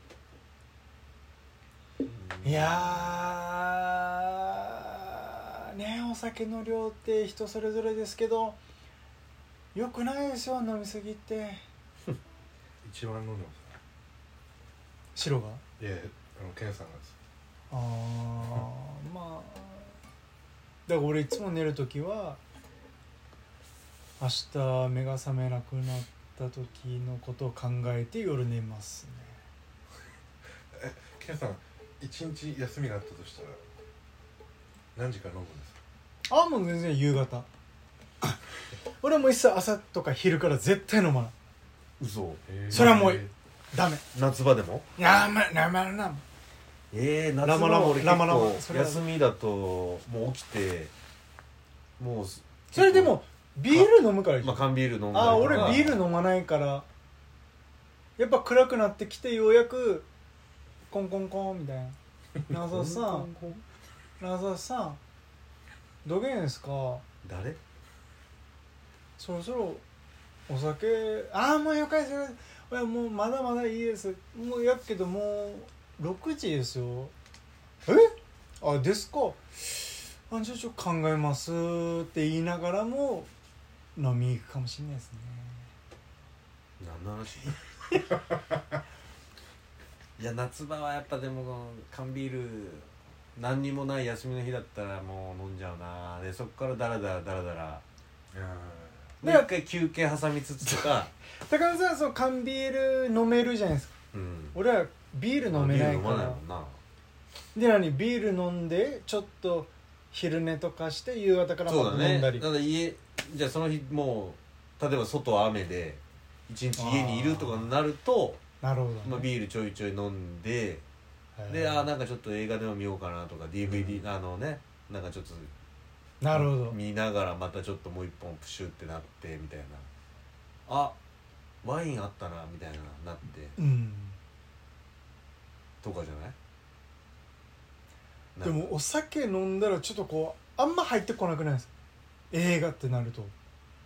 いやーねお酒の量って人それぞれですけどよくないですよ飲みすぎって一番飲んでます白がねいやあのケンさんがですあーまあだから俺いつも寝る時は明日目が覚めなくなった時のことを考えて夜寝ますねケンさん一日休みがあったとしたら何時から飲むんですかああもう全然夕方 俺はもう一切朝とか昼から絶対飲まない嘘それはもうえーダメ夏場でもやめやめなえー、夏ラマラマ場俺ラマラマ結そ構れは休みだともう起きてもうすそれでもビール飲むからまあ缶ビール飲んだりああーと俺かビール飲まないからやっぱ暗くなってきてようやくコンコンコンみたいな「長澤さん長澤さんどげんですか誰そろそろお酒ああもうよかいですよいやもうまだまだいいですもうやっけどもう6時ですよえあですかあじゃあちょっと考えますって言いながらも飲み行くかもしれないですね何の話 いや夏場はやっぱでもこの缶ビール何にもない休みの日だったらもう飲んじゃうなでそっからダラダラダラダラいでや一回休憩挟みつつと か高野さんはその缶ビール飲めるじゃないですかうん俺はビール飲めないかビール飲まないらもんなで何ビール飲んでちょっと昼寝とかして夕方からそうまだた飲ねんだりただ家じゃあその日もう例えば外雨で一日家にいるとかなるとなるほどね、まあ、ビールちょいちょい飲んでへーであーなんかちょっと映画でも見ようかなとか DVD、あのねなんかちょっとなるほど見ながらまたちょっともう一本プシュってなってみたいなあワインあったなみたいななってうんとかじゃないでなんもかお酒飲んだらちょっとこうあんま入ってこなくないですか映画ってなると